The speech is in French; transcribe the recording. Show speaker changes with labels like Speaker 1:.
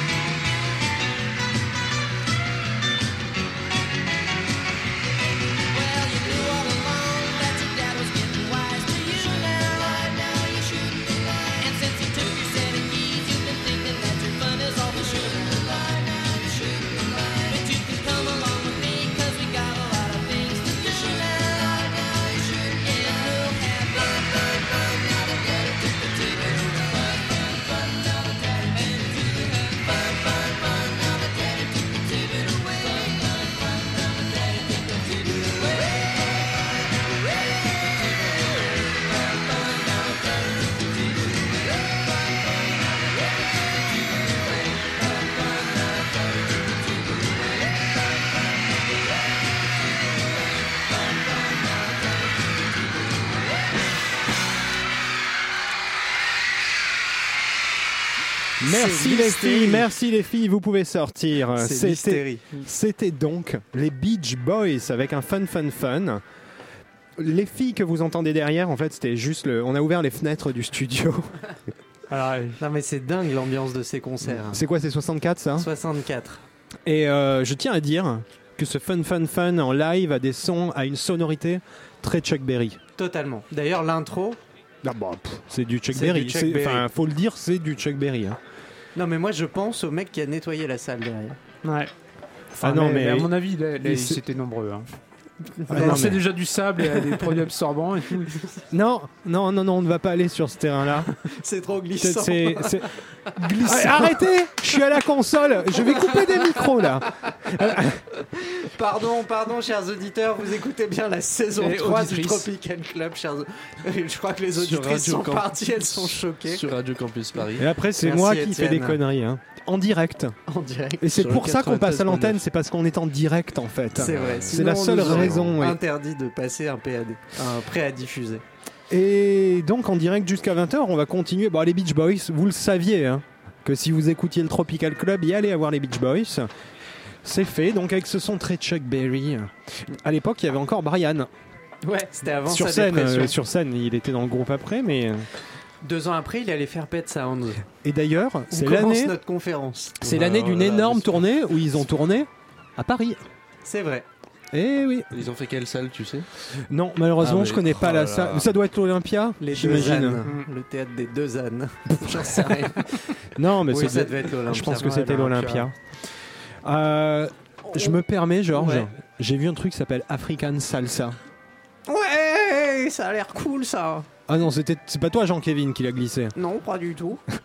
Speaker 1: Well, you knew all along that your dad was getting wise to you now. Now you should And since he took your set of keys, you've been thinking that your fun is all the should Now you should But you can come along with me 'cause we got a lot of things to do now. Now you should And we'll have fun, fun, fun. Now the daddy took the ticket. Fun, fun, fun. Now the daddy took the ticket. Fun, fun, fun. Now the daddy took the ticket away. Fun, fun, fun. Now the daddy took the ticket away.
Speaker 2: Merci
Speaker 3: C'est
Speaker 2: les
Speaker 3: l'hystérie.
Speaker 2: filles, merci les filles, vous pouvez sortir.
Speaker 3: C'est l'hystérie.
Speaker 2: C'était donc les Beach Boys avec un fun fun fun. Les filles que vous entendez derrière, en fait, c'était juste le. On a ouvert les fenêtres du studio.
Speaker 4: Alors,
Speaker 3: Ah Non, mais c'est dingue l'ambiance de ces concerts.
Speaker 2: C'est quoi, c'est 64 ça hein
Speaker 3: 64.
Speaker 2: Et euh, je tiens à dire que ce fun fun fun en live a des sons, à une sonorité très Chuck Berry.
Speaker 3: totalement. D'ailleurs, l'intro.
Speaker 2: Ah bah, pff, c'est du Chuck
Speaker 3: C'est
Speaker 2: Berry.
Speaker 3: du Chuck
Speaker 2: C'est-
Speaker 3: Berry.
Speaker 2: Enfin, faut le dire, c'est du Chuck Berry. hein.
Speaker 3: Non, mais moi, je pense au mec qui a nettoyé la salle derrière.
Speaker 4: Ouais. Enfin,
Speaker 2: Ah non, mais-
Speaker 4: à mon avis, là- là,
Speaker 2: mais
Speaker 4: ils
Speaker 2: c'est-
Speaker 4: étaient nombreux. Hein.
Speaker 2: Ah
Speaker 4: Ils
Speaker 2: non,
Speaker 4: lançaient
Speaker 2: mais-
Speaker 4: déjà du sable et euh, des produits absorbants et tout.
Speaker 2: Non, non, non, non, on ne va pas aller sur ce terrain-là.
Speaker 3: C'est trop
Speaker 2: C'est-
Speaker 3: glissant.
Speaker 2: c'est- c'est- Ah, Arrêtez Je suis à la console. Je vais couper des micros là.
Speaker 3: Pardon, pardon, chers auditeurs, vous écoutez bien la saison
Speaker 4: Et
Speaker 3: 3 du
Speaker 4: auditrices.
Speaker 3: Tropical Club. Chers... Je crois que les
Speaker 5: Sur
Speaker 3: auditrices
Speaker 5: Radio
Speaker 3: sont
Speaker 5: Camp-
Speaker 3: parties, elles sont choquées
Speaker 5: Sur Radio Campus Paris.
Speaker 2: Et après, c'est
Speaker 3: Merci,
Speaker 2: moi qui fais
Speaker 3: Étienne.
Speaker 2: des conneries. hein. En direct.
Speaker 3: en direct.
Speaker 2: Et c'est
Speaker 5: Sur le
Speaker 2: pour ça qu'on passe
Speaker 5: 93.9.
Speaker 2: à l'antenne. C'est parce qu'on est en direct en fait.
Speaker 3: C'est vrai.
Speaker 2: C'est la
Speaker 3: Sinon, on
Speaker 2: seule
Speaker 3: nous aurait
Speaker 2: raison, oui.
Speaker 3: Interdit de passer un PAD, un prêt à diffuser.
Speaker 2: Et donc en direct jusqu'à 20h, on va continuer. Bon, les Beach Boys, vous le saviez, hein, que si vous écoutiez le Tropical Club, il allait avoir les Beach Boys. C'est fait, donc avec ce son très Chuck Berry. À l'époque, il y avait encore Brian
Speaker 3: Ouais, c'était avant
Speaker 2: sur
Speaker 3: sa
Speaker 2: scène.
Speaker 3: dépression.
Speaker 2: euh, sur scène, il était dans le groupe après, mais euh,
Speaker 3: Deux ans après, il allait faire Pet Sounds.
Speaker 2: et d'ailleurs,
Speaker 3: On
Speaker 2: c'est
Speaker 3: commence
Speaker 2: l'année,
Speaker 3: notre conférence.
Speaker 2: c'est
Speaker 5: Oh
Speaker 2: l'année d'une énorme tournée où ils ont tourné à Paris.
Speaker 3: C'est vrai.
Speaker 2: Eh oui.
Speaker 5: Ils ont fait quelle salle, tu sais
Speaker 2: Non, malheureusement,
Speaker 5: Ah,
Speaker 2: je
Speaker 5: mais-
Speaker 2: connais pas
Speaker 5: oh
Speaker 2: la
Speaker 5: là
Speaker 2: salle.
Speaker 5: là.
Speaker 2: Ça doit être l'Olympia,
Speaker 3: Les deux
Speaker 2: j'imagine.
Speaker 3: ânes. Mmh. Le théâtre des deux ânes. J'en sais rien.
Speaker 2: Non, mais
Speaker 3: Oui,
Speaker 2: c'est
Speaker 3: ça devait être l'Olympia.
Speaker 2: Je pense que
Speaker 3: Ouais,
Speaker 2: c'était l'Olympia. Euh, je me permets, Georges.
Speaker 3: Ouais.
Speaker 2: J'ai vu un truc qui s'appelle African Salsa.
Speaker 3: Ouais, ça a l'air cool ça.
Speaker 2: Ah non, c'était c'est pas toi, Jean-Kévin, qui l'a glissé.
Speaker 3: Non, pas du tout.